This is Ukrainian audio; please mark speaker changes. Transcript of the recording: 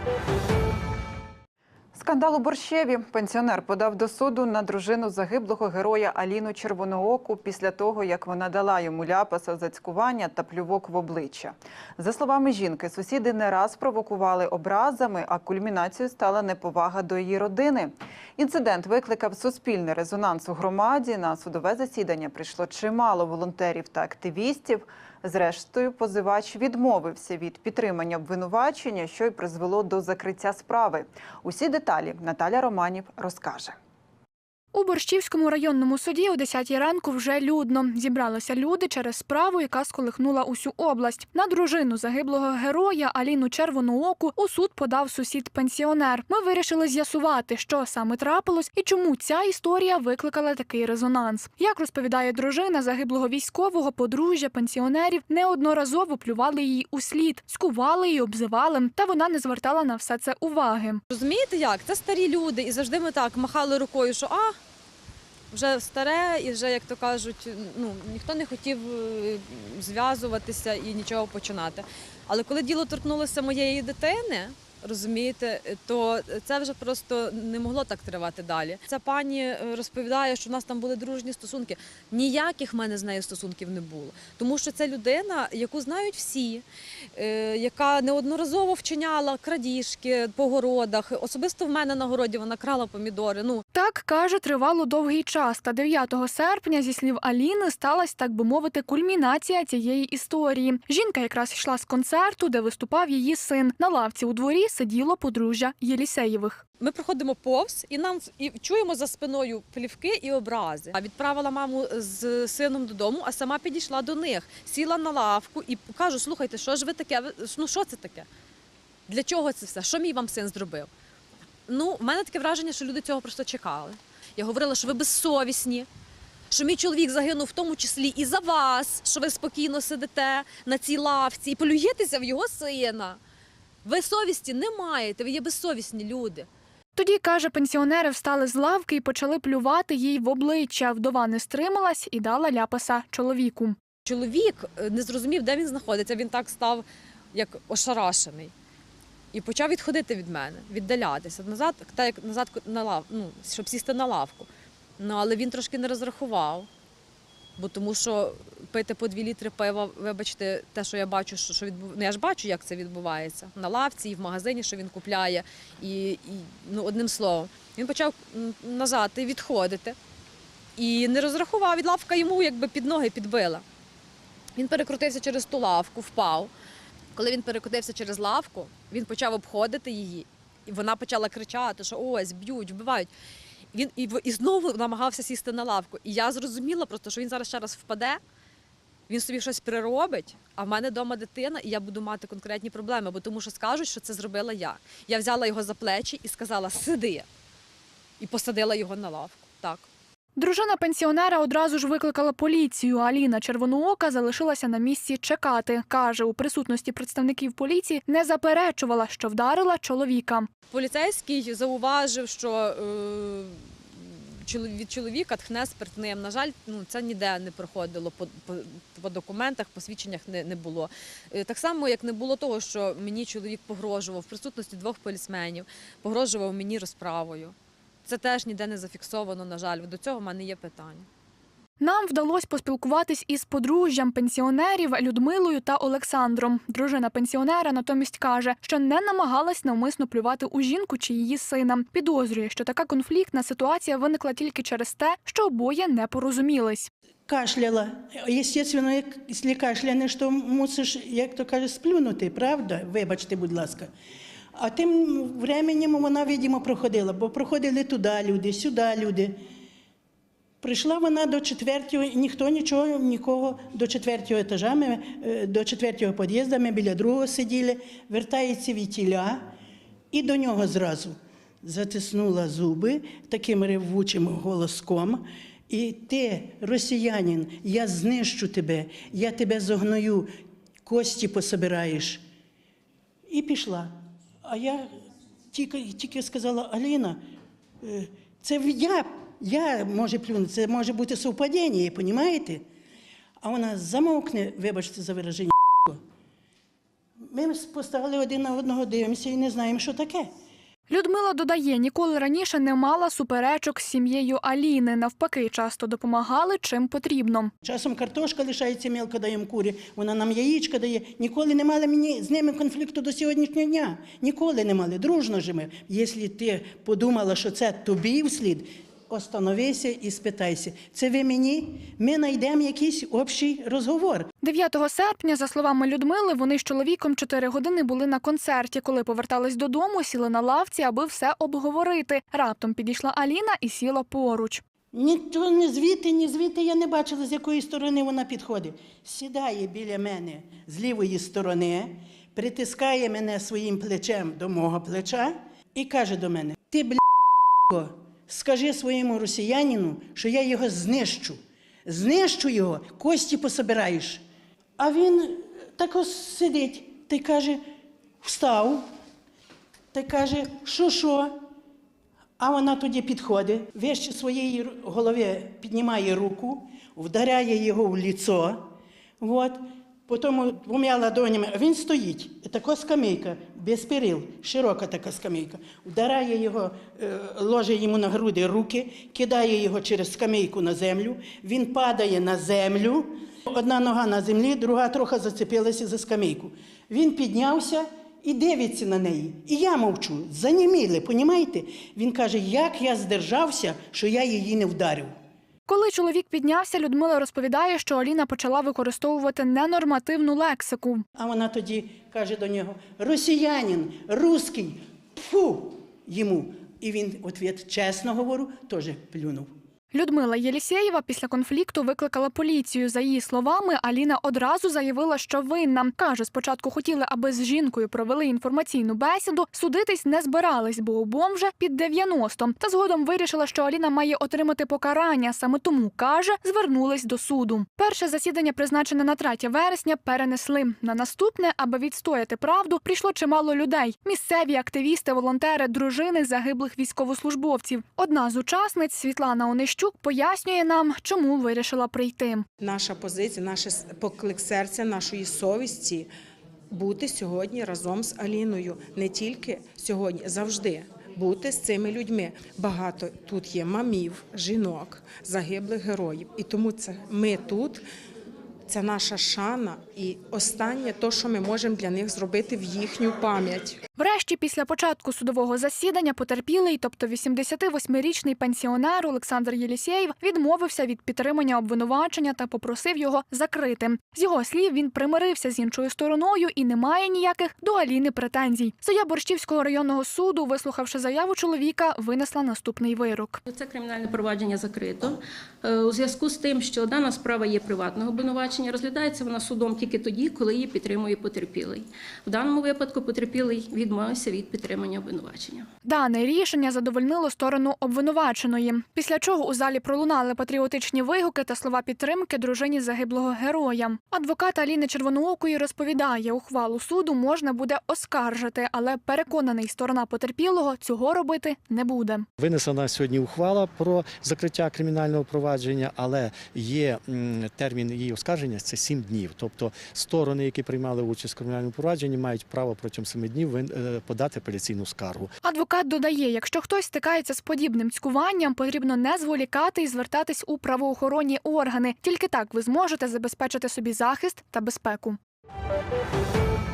Speaker 1: Скандал у Борщеві. Пенсіонер подав до суду на дружину загиблого героя Аліну Червонооку після того, як вона дала йому ляпаса за цькування та плювок в обличчя. За словами жінки, сусіди не раз провокували образами, а кульмінацією стала неповага до її родини. Інцидент викликав суспільний резонанс у громаді. На судове засідання прийшло чимало волонтерів та активістів. Зрештою, позивач відмовився від підтримання обвинувачення, що й призвело до закриття справи. Усі деталі Наталя Романів розкаже.
Speaker 2: У Борщівському районному суді о 10 ранку вже людно. Зібралися люди через справу, яка сколихнула усю область. На дружину загиблого героя Аліну Червонооку у суд подав сусід-пенсіонер. Ми вирішили з'ясувати, що саме трапилось і чому ця історія викликала такий резонанс. Як розповідає дружина загиблого військового, подружжя пенсіонерів неодноразово плювали її у слід, скували її, обзивали, та вона не звертала на все це уваги.
Speaker 3: Розумієте як? Це старі люди, і завжди ми так махали рукою, що а вже старе, і вже, як то кажуть, ну ніхто не хотів е, зв'язуватися і нічого починати. Але коли діло торкнулося моєї дитини. Розумієте, то це вже просто не могло так тривати далі. Ця пані е, розповідає, що в нас там були дружні стосунки. Ніяких в мене з нею стосунків не було, тому що це людина, яку знають всі, е, яка неодноразово вчиняла крадіжки по городах. Особисто в мене на городі вона крала помідори. Ну
Speaker 2: Так каже, тривало довгий час. Та 9 серпня, зі слів Аліни, сталася, так би мовити, кульмінація цієї історії. Жінка якраз йшла з концерту, де виступав її син. На лавці у дворі сиділо подружжя Єлісеєвих.
Speaker 3: ми проходимо повз і нам і чуємо за спиною плівки і образи. Відправила маму з сином додому, а сама підійшла до них, сіла на лавку і кажу: слухайте, що ж ви таке? Ну що це таке? Для чого це все? Що мій вам син зробив? Ну, в мене таке враження, що люди цього просто чекали. Я говорила, що ви безсовісні, що мій чоловік загинув в тому числі і за вас, що ви спокійно сидите на цій лавці і полюєтеся в його сина. Ви совісті не маєте, ви є безсовісні люди.
Speaker 2: Тоді каже, пенсіонери встали з лавки і почали плювати їй в обличчя. Вдова не стрималась і дала ляпаса чоловіку.
Speaker 3: Чоловік е, не зрозумів, де він знаходиться. Він так став як ошарашений. І почав відходити від мене, віддалятися назад, так як назад на лав, ну, щоб сісти на лавку. Ну, але він трошки не розрахував. Бо тому що пити по дві літри пива, вибачте, те, що я бачу, що, що відбув... ну, я ж бачу, як це відбувається на лавці і в магазині, що він купляє. І, і ну, одним словом, він почав назад і відходити. І не розрахував, і лавка йому якби під ноги підбила. Він перекрутився через ту лавку, впав. Коли він перекотився через лавку, він почав обходити її, і вона почала кричати, що ось б'ють, вбивають. Він і, і знову намагався сісти на лавку. І я зрозуміла просто, що він зараз ще раз впаде, він собі щось приробить, а в мене вдома дитина, і я буду мати конкретні проблеми, бо тому що скажуть, що це зробила я. Я взяла його за плечі і сказала Сиди. І посадила його на лавку. Так.
Speaker 2: Дружина пенсіонера одразу ж викликала поліцію. Аліна Червоноока залишилася на місці чекати. Каже, у присутності представників поліції не заперечувала, що вдарила чоловіка.
Speaker 3: Поліцейський зауважив, що е, від чоловіка тхне спиртним. На жаль, ну це ніде не проходило по, по, по документах, посвідченнях не, не було. Е, Так само, як не було того, що мені чоловік погрожував в присутності двох полісменів, погрожував мені розправою. Це теж ніде не зафіксовано, на жаль. До цього в мене є питання.
Speaker 2: Нам вдалося поспілкуватись із подружжям пенсіонерів Людмилою та Олександром. Дружина пенсіонера натомість каже, що не намагалась навмисно плювати у жінку чи її сина. Підозрює, що така конфліктна ситуація виникла тільки через те, що обоє не порозумілись.
Speaker 4: Кашляла. Естественно, як- якщо кашлянеш, то мусиш, як то каже, сплюнути, правда? Вибачте, будь ласка. А тим временем вона, видимо, проходила, бо проходили туди люди, сюди люди. Прийшла вона до четвертого, ніхто нічого, нікого до четвертого етажа, ми, е, до четвертого під'їзду, ми біля другого сиділи, вертається вітіля і до нього зразу затиснула зуби таким ревучим голоском. І ти, росіянин, я знищу тебе, я тебе зогною, кості пособираєш. І пішла. А я тільки, тільки сказала, Аліна, е, це я, я може плюнути, це може бути совпадіння, розумієте? А вона замовкне, вибачте за вираження. Ми поставили один на одного, дивимося і не знаємо, що таке.
Speaker 2: Людмила додає, ніколи раніше не мала суперечок з сім'єю Аліни. Навпаки, часто допомагали чим потрібно.
Speaker 4: Часом картошка лишається, мелко даємо курі, вона нам яєчка дає. Ніколи не мали мені з ними конфлікту до сьогоднішнього дня. Ніколи не мали. Дружно жимо. Якщо ти подумала, що це тобі вслід, остановися і спитайся, це ви мені? Ми знайдемо якийсь общий розговор.
Speaker 2: 9 серпня, за словами Людмили, вони з чоловіком 4 години були на концерті. Коли повертались додому, сіли на лавці, аби все обговорити. Раптом підійшла Аліна і сіла поруч.
Speaker 4: Ніхто ні звідти, ні звідти я не бачила, з якої сторони вона підходить. Сідає біля мене з лівої сторони, притискає мене своїм плечем до мого плеча і каже до мене: Ти, бля, скажи своєму росіянину, що я його знищу. Знищу його, кості пособираєш. А він так ось сидить та й каже: встав, та й каже, що що? А вона тоді підходить, вище своєї голови піднімає руку, вдаряє його в ліцо. От. Потім двома ладонями, а він стоїть. Така скамейка, без перил, широка така скамейка. Вдаряє його, е, ложе йому на груди руки, кидає його через скамейку на землю. Він падає на землю. Одна нога на землі, друга трохи зацепилася за скамейку. Він піднявся і дивиться на неї. І я мовчу, заніміли, понімаєте? Він каже, як я здержався, що я її не вдарив.
Speaker 2: Коли чоловік піднявся, Людмила розповідає, що Аліна почала використовувати ненормативну лексику.
Speaker 4: А вона тоді каже до нього: росіянин, руський, фу йому. І він, ответ, чесно говорю, теж плюнув.
Speaker 2: Людмила Єлісєєва після конфлікту викликала поліцію. За її словами, Аліна одразу заявила, що винна. Каже, спочатку хотіли, аби з жінкою провели інформаційну бесіду. Судитись не збирались, бо обом вже під 90. Та згодом вирішила, що Аліна має отримати покарання. Саме тому каже, звернулись до суду. Перше засідання, призначене на 3 вересня, перенесли. На наступне, аби відстояти правду, прийшло чимало людей: місцеві активісти, волонтери, дружини загиблих військовослужбовців. Одна з учасниць Світлана Онищук пояснює нам, чому вирішила прийти.
Speaker 5: Наша позиція, наш поклик серця, нашої совісті бути сьогодні разом з Аліною. Не тільки сьогодні, завжди. Бути з цими людьми. Багато тут є мамів, жінок, загиблих героїв. І тому це ми тут. Це наша шана і останнє, то, що ми можемо для них зробити в їхню пам'ять.
Speaker 2: Врешті, після початку судового засідання, потерпілий, тобто 88-річний пенсіонер Олександр Єлісєєв, відмовився від підтримання обвинувачення та попросив його закрити. З його слів, він примирився з іншою стороною і не має ніяких до Аліни претензій. Суддя Борщівського районного суду, вислухавши заяву чоловіка, винесла наступний вирок.
Speaker 6: Це кримінальне провадження закрито. Е, У зв'язку з тим, що дана справа є приватного обвинувачення, розглядається вона судом тільки тоді, коли її підтримує потерпілий. В даному випадку потерпілий відмовився від підтримання обвинувачення.
Speaker 2: Дане рішення задовольнило сторону обвинуваченої. Після чого у залі пролунали патріотичні вигуки та слова підтримки дружині загиблого героя. Адвокат Аліни Червоноокої розповідає, ухвалу суду можна буде оскаржити, але переконаний, сторона потерпілого цього робити не буде.
Speaker 7: Винесена сьогодні ухвала про закриття кримінального провадження, але є термін її оскарження це 7 днів. Тобто сторони, які приймали участь в кримінальному провадженні, мають право протягом 7 днів вин- е, подати апеляційну скаргу.
Speaker 2: Адвокат додає, якщо хтось стикається з подібним цькуванням, потрібно не зволікати і звертатись у правоохоронні органи. Тільки так ви зможете забезпечити собі захист та безпеку.